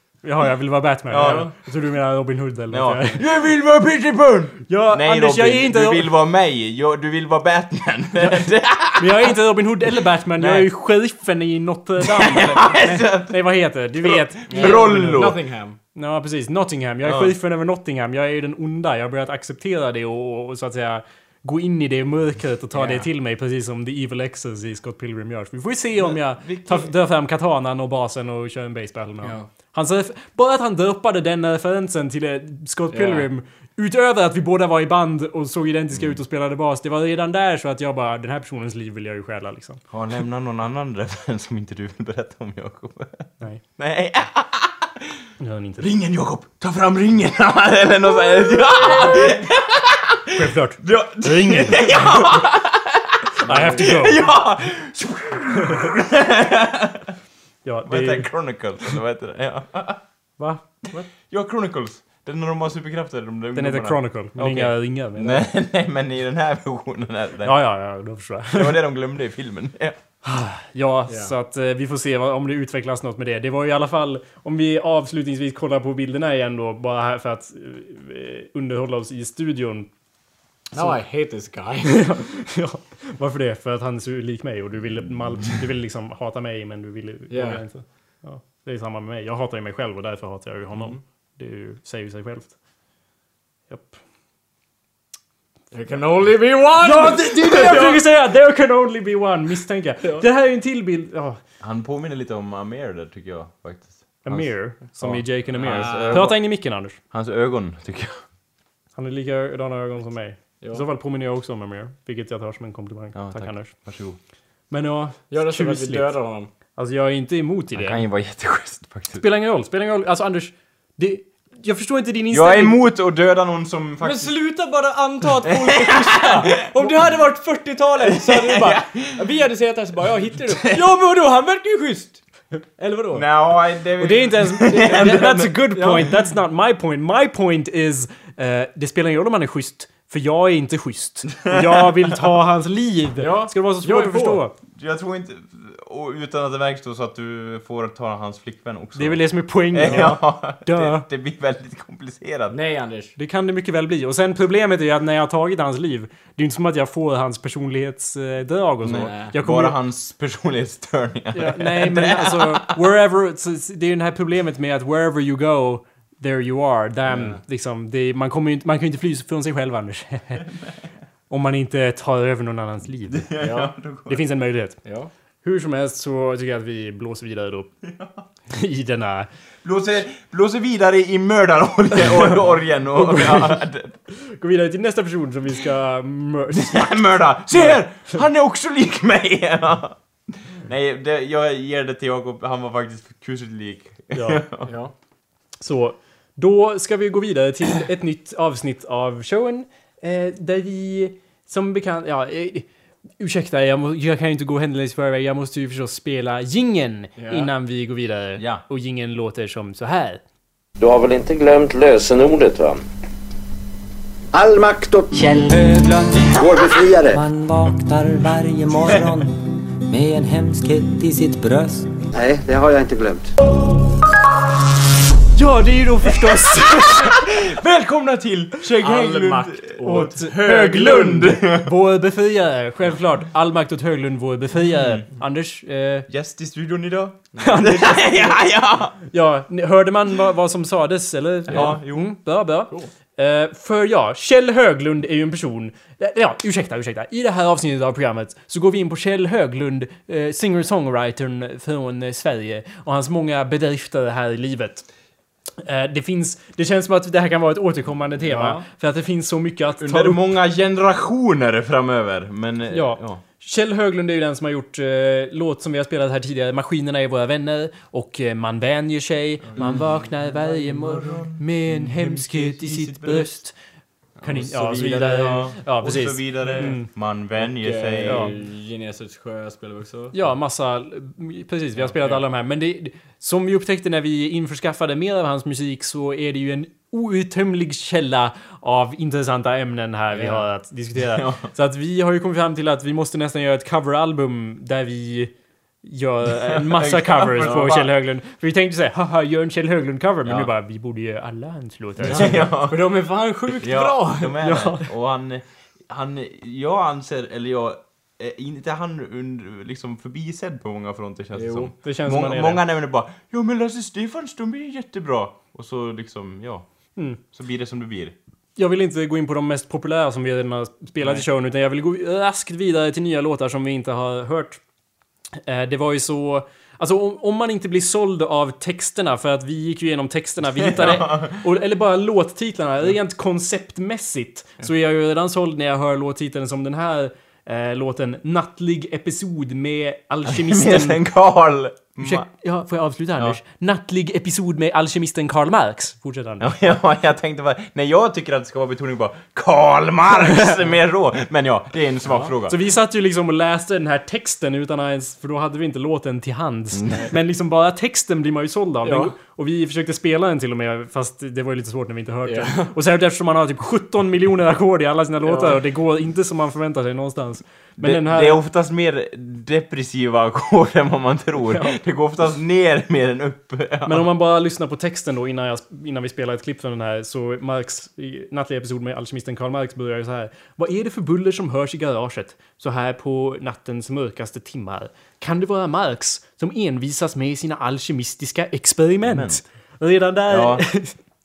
ja, jag vill vara Batman. Ja. Ja. Jag tror du menar Robin Hood eller ja. något. Jag vill vara Peter Pan! Ja, Nej Anders, Robin, jag är inte... du vill vara mig. Jag, du vill vara Batman. Men jag är inte Robin Hood eller Batman. Jag är ju sheriffen i Notre Dame. nej, nej, vad heter det? Du vet. Brollo! Nottingham. Ja, precis. Nottingham. Jag är Ja. sheriffen över Nottingham. Jag är ju den onda. Jag har börjat acceptera det och, och så att säga gå in i det mörkret och ta Ja. det till mig precis som The Evil Exes i Scott Pilgrim gör. Vi får ju se om jag tar, drar fram katanan och basen och kör en base battle med honom. Ref- bara att han droppade den referensen till eh, Scott. Pilgrim Utöver att vi båda var i band och såg identiska ut och spelade bas. Det var redan där så att jag bara, den här personens liv vill jag ju stjäla liksom. Har han lämnat någon annan referens som inte du vill berätta om Jakob? Nej, Nej. det gör han inte. Ringen Jakob! Ta fram ringen! Eller något sånt. Ja! Självklart. Ja! Ringen! I have to go. Ja! Ja, det Vad heter är, det? Chronicles? Eller vad heter det? Ja. Va? ja, Chronicles. Den när de har superkrafter. De där Den heter ungdomarna. Chronicle, men Okej. inga ringar. Men Nej, nej, men i den här versionen är det. Ja, ja, ja, då förstår jag. Det var det de glömde i filmen. Ja. Ja, Ja. så att eh, vi får se vad, om det utvecklas något med det. Det var i alla fall, om vi avslutningsvis kollar på bilderna igen då, bara här för att eh, underhålla oss i studion. Now I hate this guy. ja, varför det? För att han är så lik mig och du vill, mal, du vill liksom hata mig men du vill Ja. vågar inte. Ja, det är samma med mig. Jag hatar ju mig själv och därför hatar jag ju honom. Mm. Det ju, säger ju sig självt. Japp. There can only be one! Ja, det, det är det jag försöker säga! There can only be one, misstänker jag. Det här är ju en till bild. Ja, Han påminner lite om Amir där tycker jag faktiskt. Amir, som ja. i Jake and Amir. Ah. Prata in i micken Anders. Hans ögon tycker jag. Han är likadana ögon som mig. Ja. I så fall påminner jag också om Amir, vilket jag tar som en komplimang. Ja, tack, tack. Anders. Varsågod. Men ja, Jag röstar för att vi dödar honom. Alltså jag är inte emot i Han det. kan ju vara jätteschysst faktiskt. Spelar ingen roll, spelar ingen roll. Alltså Anders, det, jag förstår inte din Jag är inställning. emot att döda någon som Men faktiskt... sluta bara anta att folk är! Om det hade varit 40-talet så hade du bara... Vi hade sett här så bara, ja Hitler du. Ja men vadå, han verkar ju schysst! Eller vadå? Nej, det... Och det är inte ens... That's a good point, that's not my point. My point is... eh, det spelar ingen roll om han är schysst. För jag är inte schysst. Jag vill ta hans liv. Ja, Ska det vara så jag svårt att förstå? Jag tror inte... Och utan att det verkar så att du får ta hans flickvän också. Det är väl det som är poängen. Ja, det, det blir väldigt komplicerat. Nej Anders. Det kan det mycket väl bli. Och sen problemet är ju att när jag har tagit hans liv, det är ju inte som att jag får hans personlighetsdrag och så. Nej. Jag kommer Bara hans personlighetsstörningar. Ja, nej, men alltså, wherever... Så, det är ju det här problemet med att wherever you go, there you are. Damn, liksom. Det, man, kommer ju inte, man kan ju inte fly från sig själv, Anders. Om man inte tar över någon annans liv. Ja. Det finns en möjlighet. Ja. Hur som helst så tycker jag att vi blåser vidare då. I denna... Blåser, blåser vidare i mördarorgen och... och ja, Gå vidare till nästa person som vi ska mörda. mörda! Se här! Han är också lik mig! Nej, det, jag ger det till Jakob. Han var faktiskt kusligt lik. Ja. Ja. Så, då ska vi gå vidare till ett nytt avsnitt av showen. Eh, där vi, som bekant, ja, eh, ursäkta, jag, må, jag kan ju inte gå händelsevis i förväg. Jag måste ju förstås spela gingen Ja. innan vi går vidare. Ja. Och gingen låter som så här. Du har väl inte glömt lösenordet va? All makt åt Kjell Höglund, vår befriare. man vaknar varje morgon med en hemskhet i sitt bröst. Nej, det har jag inte glömt. Ja, det är ju då förstås Välkomna till Kägg All Hägglund makt åt Höglund, vår befriare. Självklart, all makt åt Höglund, vår befriare. Anders, eh, Gäst i studion idag. Anders ja, ja! Ja, ni- hörde man vad, vad som sades eller? Ja, jo. Mm, bra, bra. Eh, för ja, Kjell Höglund är ju en person... eh, Ja, ursäkta, ursäkta. I det här avsnittet av programmet så går vi in på Kjell Höglund, eh, singer-songwritern från eh, Sverige och hans många bedrifter här i livet. Eh, det finns... Det känns som att det här kan vara ett återkommande tema. Ja. För att det finns så mycket att ta Under upp. många generationer framöver, men... eh, Ja. Kjell Höglund är ju den som har gjort eh, låt som vi har spelat här tidigare, Maskinerna är våra vänner och eh, Man vänjer sig, man vaknar varje morgon med en hemskhet i sitt bröst. Kan ni, ja, och så vidare. Ja, Ja, och så precis. vidare. Mm. Man vänjer sig. Ja. Genesis sjö spelar vi också. Ja, massa... Precis, vi har spelat alla de här. Men det, som vi upptäckte när vi införskaffade mer av hans musik så är det ju en outtömlig källa av intressanta ämnen här vi har att diskutera. Ja. Så att vi har ju kommit fram till att vi måste nästan göra ett coveralbum där vi gör en massa covers cover. på Kjell Höglund. För vi tänkte säga, haha, gör en Kjell Höglund-cover. Men Ja. nu bara, vi borde göra alla hans låtar. Ja. För de är fan sjukt Ja, bra! de är Ja. det. Och han, han, jag anser, eller jag, är inte han und, liksom förbisedd på många fronter känns det Jo, som. Det känns som Många, det. nämner bara Ja men Lasse Stefans, de är jättebra. Och så liksom, ja. Mm. Så blir det som det blir. Jag vill inte gå in på de mest populära som vi redan har spelat Nej. i showen, utan jag vill gå raskt vidare till nya låtar som vi inte har hört. Eh, Det var ju så... Alltså om, om man inte blir såld av texterna, för att vi gick ju igenom texterna, vi hittade... och, eller bara låttitlarna, rent konceptmässigt, så är jag ju redan såld när jag hör låttiteln som den här eh, låten Nattlig episod med alkemisten... Karl! Ursäkta, ja, får jag avsluta Anders? Nattlig episod med alkemisten Karl Marx. Fortsätt Anders. Ja, ja, jag tänkte bara, nej jag tycker att det ska vara betoning på Karl Marx mer rå. Men ja, det är en svag fråga. Så vi satt ju liksom och läste den här texten utan att ens, för då hade vi inte låten till hands. Men liksom bara texten blir man ju såld av. Ja. Och vi försökte spela den till och med, fast det var ju lite svårt när vi inte hört den. Och särskilt eftersom man har typ 17 miljoner ackord i alla sina låtar och det går inte som man förväntar sig någonstans. Men det, den här... det är oftast mer depressiva ackord än vad man tror. Ja. Det går oftast ner mer än upp. Ja. Men om man bara lyssnar på texten då innan, jag, innan vi spelar ett klipp från den här så Marx, i nattliga episod med alkemisten Karl Marx börjar ju så här. Vad är det för buller som hörs i garaget? Så här på nattens mörkaste timmar. Kan det vara Marx som envisas med sina alkemistiska experiment? Redan där... Ja.